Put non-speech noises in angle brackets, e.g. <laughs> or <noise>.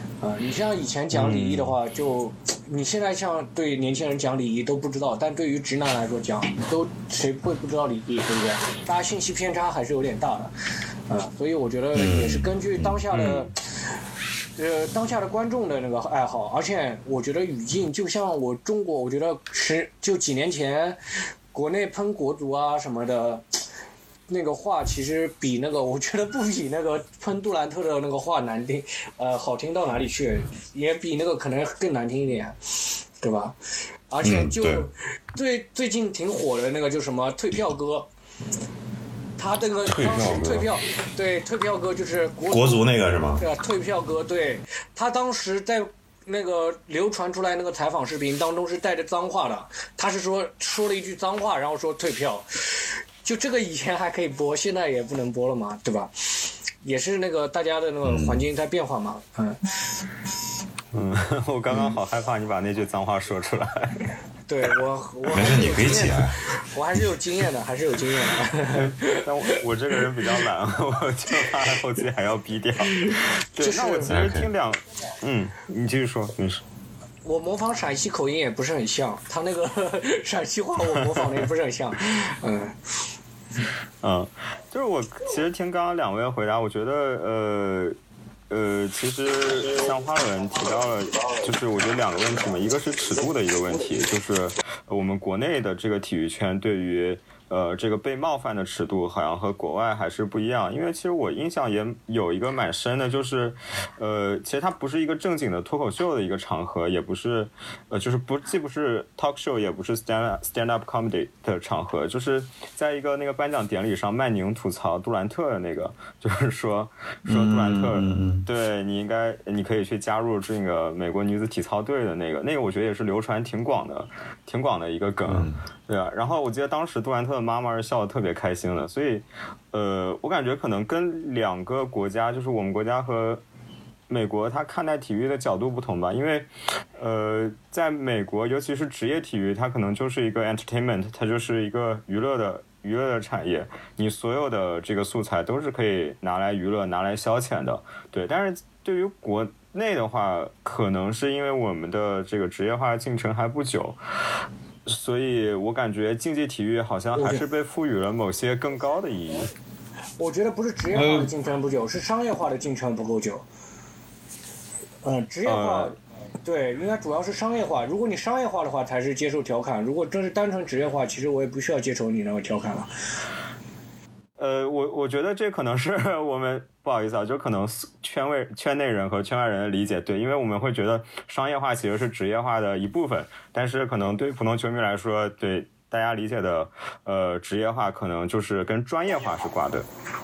呃，你像以前讲礼仪的话，就你现在像对年轻人讲礼仪都不知道，但对于直男来说讲，都谁会不知道礼仪，对不对？大家信息偏差还是有点大的，呃，所以我觉得也是根据当下的。呃，当下的观众的那个爱好，而且我觉得语境就像我中国，我觉得十就几年前，国内喷国足啊什么的，那个话其实比那个 <laughs> 我觉得不比那个喷杜兰特的那个话难听，呃，好听到哪里去，也比那个可能更难听一点，对吧？而且就、嗯最最近挺火的那个就什么退票哥。他这个退票当时退票，对退票哥就是国国足那个是吗？对啊，退票哥，对他当时在那个流传出来那个采访视频当中是带着脏话的，他是说说了一句脏话，然后说退票，就这个以前还可以播，现在也不能播了嘛，对吧？也是那个大家的那个环境在变化嘛，嗯，嗯，<laughs> 我刚刚好害怕你把那句脏话说出来。对我我没事，还是你可以起。我还是有经验的，还是有经验的。<laughs> 但我我这个人比较懒，<laughs> 我就怕后期还要逼掉。对就，是那我其实听两，嗯，你继续说，没事。我模仿陕西口音也不是很像，他那个陕西话我模仿的也不是很像，嗯。<laughs> 嗯，就是我其实听刚刚两位回答，我觉得呃呃，其实像花轮提到了，就是我觉得两个问题嘛，一个是尺度的一个问题，就是我们国内的这个体育圈对于。呃，这个被冒犯的尺度好像和国外还是不一样，因为其实我印象也有一个蛮深的，就是，呃，其实它不是一个正经的脱口秀的一个场合，也不是，呃，就是不既不是 talk show，也不是 stand up stand up comedy 的场合，就是在一个那个颁奖典礼上，曼宁吐槽杜兰特的那个，就是说说杜兰特，对你应该你可以去加入这个美国女子体操队的那个，那个我觉得也是流传挺广的，挺广的一个梗。嗯。对啊，然后我记得当时杜兰特的妈妈是笑得特别开心的，所以，呃，我感觉可能跟两个国家，就是我们国家和美国，他看待体育的角度不同吧。因为，呃，在美国，尤其是职业体育，它可能就是一个 entertainment，它就是一个娱乐的娱乐的产业，你所有的这个素材都是可以拿来娱乐、拿来消遣的。对，但是对于国内的话，可能是因为我们的这个职业化进程还不久。所以我感觉竞技体育好像还是被赋予了某些更高的意义。我觉得不是职业化的进程不久，是商业化的进程不够久。嗯，职业化，呃对，应该主要是商业化。如果你商业化的话，才是接受调侃；如果真是单纯职业化，其实我也不需要接受你那个调侃了。呃，我我觉得这可能是 <laughs> 我们不好意思啊，就可能圈外圈内人和圈外人的理解对，因为我们会觉得商业化其实是职业化的一部分，但是可能对普通球迷来说，对大家理解的呃职业化可能就是跟专业化是挂的。